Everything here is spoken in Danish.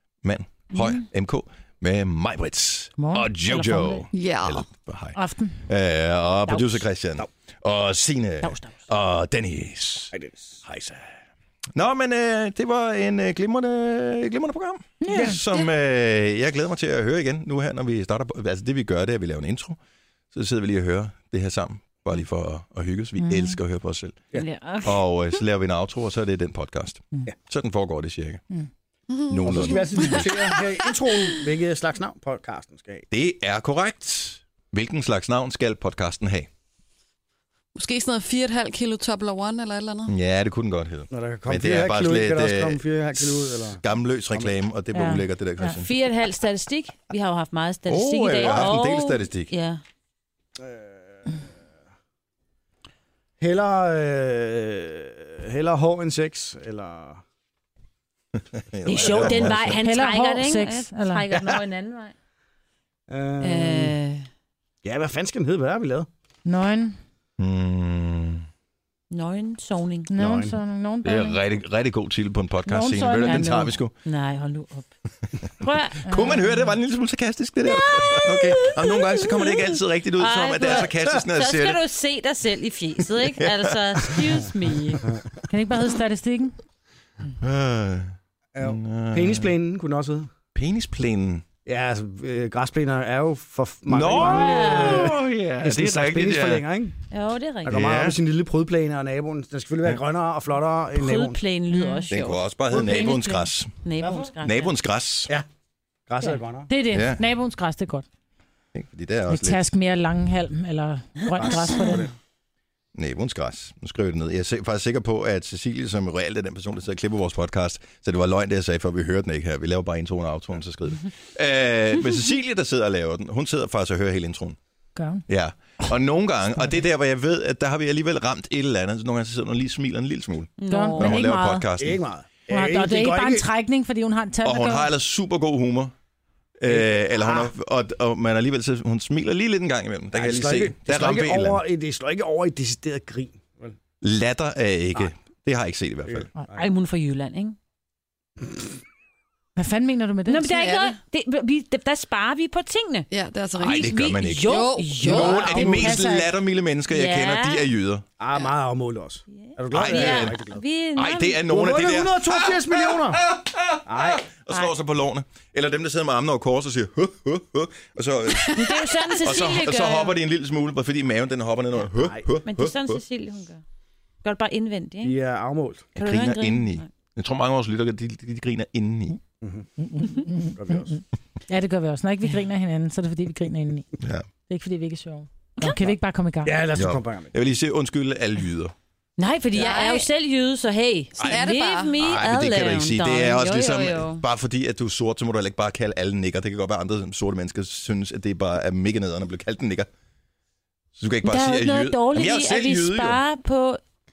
mand høj MK med mig, Brits Godmorgen. Mm. og Mm. Eller Jojo. formiddag. Ja. Eller, hej. Aften. Øh, og producer Christian. Og Signe. Dags, dags. Og Dennis. Hej, Dennis. Hej så. Nå, men øh, det var en øh, glimrende, et glimrende program, ja, som øh, jeg glæder mig til at høre igen nu her, når vi starter. på- Altså det vi gør, det er, at vi laver en intro. Så sidder vi lige og hører det her sammen, bare lige for at, at hygge os. Vi mm. elsker at høre på os selv. Ja. Ja. Og øh, så laver vi en outro, og så er det den podcast. Mm. Ja. Sådan foregår det cirka. Mm. Mhm. Og så skal vi Nogenlunde. altid diskutere her i introen, hvilket slags navn podcasten skal have. Det er korrekt. Hvilken slags navn skal podcasten have? Måske sådan noget 4,5 kilo Tobler One eller et eller andet. Ja, det kunne den godt hedde. Når der kan komme Men det 4,5 er bare kilo ud, slet, kan der også øh, komme 4,5 kilo ud, eller? Skamløs reklame, og det var Ja. ulækkert, det der, Ja. Christian. Fire og et halvt statistik. Vi har jo haft meget statistik Åh, i ja, dag. vi har haft en del og- statistik. Ja. Øh. Heller, øh, heller hår end sex, eller... Det er sjovt, den vej, han Heller trækker hård det, ikke? sex, Ja, eller? Trækker den over en anden vej. Øh, Øh, Ja, hvad fanden skal den hedde? Hvad har vi lavet? Nøgen. Mm, nøgen sovning. Nogen Nøgen. sådan, nogen det er en rigtig, rigtig god titel på en podcast Nogen scene. sådan Ved du, er den tager nu. vi sgu. Nej, hold nu op. Prøv at... Kunne man høre, det var en lille smule sarkastisk, det der? Okay. Og nogle gange, så kommer det ikke altid rigtigt ud, som at det er sarkastisk, når jeg Så siger skal det. du se dig selv i fjeset, ikke? Altså, excuse me. Kan det ikke bare hedde statistikken? Øh, Ja. nej. Penisplanen Øh. kunne den også hedde. Penisplænen. Ja, altså, øh, græsplæner er jo for f- Nå, mange, mange øh, ja, det er sådan en penisforlænger, ikke? Jo, det er Der rigtigt. går meget Ja. op i sin lille prydplæne, og naboen, den skal selvfølgelig være grønnere og flottere end naboen. Prydplæne lyder også Den kunne sjovt. også bare hedde naboens græs. Naboens græs. Naboens græs. Ja. Græsset er Ja. grønnere. Det er det. Ja. Ja. Naboens græs, det er godt. Ikke? Fordi det er Med også lidt task mere langhalm eller grønt græs på den. naboens græs. Nu skriver jeg det ned. Jeg er si- faktisk sikker på, at Cecilie, som reelt er den person, der sidder og klipper vores podcast, så det var løgn, det jeg sagde, for vi hørte den ikke her. Vi laver bare introen og autoen, så skriver det. øh, men Cecilie, der sidder og laver den, hun sidder faktisk og hører hele introen. Gør hun. Ja, og nogle gange, og det er der, hvor jeg ved, at der har vi alligevel ramt et eller andet. Så nogle gange så sidder hun og lige smiler en lille smule, Gør hun. Nå. når Men hun ikke laver meget. podcasten. Ikke meget. Hun har, ikke- og det er går ikke bare en trækning, fordi hun har en tand, Og der hun gør. har ellers super god humor. Øh, eller hun er, og, og, man alligevel så, hun smiler lige lidt en gang imellem. Der kan jeg lige slår se. ikke, det Der slår ramte vi et ikke eller over, andet. i- det slår ikke over i decideret grin. vel? Latter er ikke. Det har jeg ikke set i hvert Øh. fald. Ej, hun er fra Jylland, ikke? Hvad fanden mener du med det? Nå, men der er sådan ikke er noget. Det, vi, der- der sparer vi på tingene. Ja, det er altså Nej, rigtigt. det gør man ikke. Jo, jo. Nogle af de det mest altså, passer ikke. lattermilde mennesker, jeg Ja. kender, de er jyder. Ah, meget afmålet også. Er du glad? Ej, Ja, jeg øh, er rigtig glad. Vi, Nej, nå, det er Du nogle af de har der, vundet 182 millioner! Nej, og slår sig på lårene. Eller dem, der sidder med armene over kors og siger, huh, huh, huh. Og så, men det er jo sådan, og så, Cecilie og gør. så hopper de en lille smule, bare fordi maven den hopper ned under. Huh, Nej, huh, Men det huh, er sådan, huh. Cecilie, hun gør. Gør det bare indvendigt, de ikke? er afmålt. Kan du høre en Griner grin? indeni. Nej. Jeg tror, mange af vores lyttere, de, de, de griner indeni. Gør vi også. Ja, det gør vi også. Når ikke vi griner af hinanden, så er det fordi, vi griner indeni. Ja. Det er ikke fordi, vi ikke er sjove. Nå, kan vi ikke bare komme i gang? Ja, lad os Jo. nu komme bare med. Jeg vil lige sige undskyld alle jyder. Nej, fordi jeg er jo Nej. selv jøde, så hey. Sådan er det leave bare. me Nej, men det kan du ikke alone, sige. Det er darling. også Jo, ligesom, jo, jo. bare fordi, at du er sort, så må du heller ikke bare kalde alle nigger. Det kan godt være, at andre sorte mennesker synes, at det bare er mega nederen at blive kaldt en nigger. Så du kan ikke Der bare er jo sige, ikke at noget jyde... dårligt jeg er i, jo at selv vi jyde, jo. sparer på...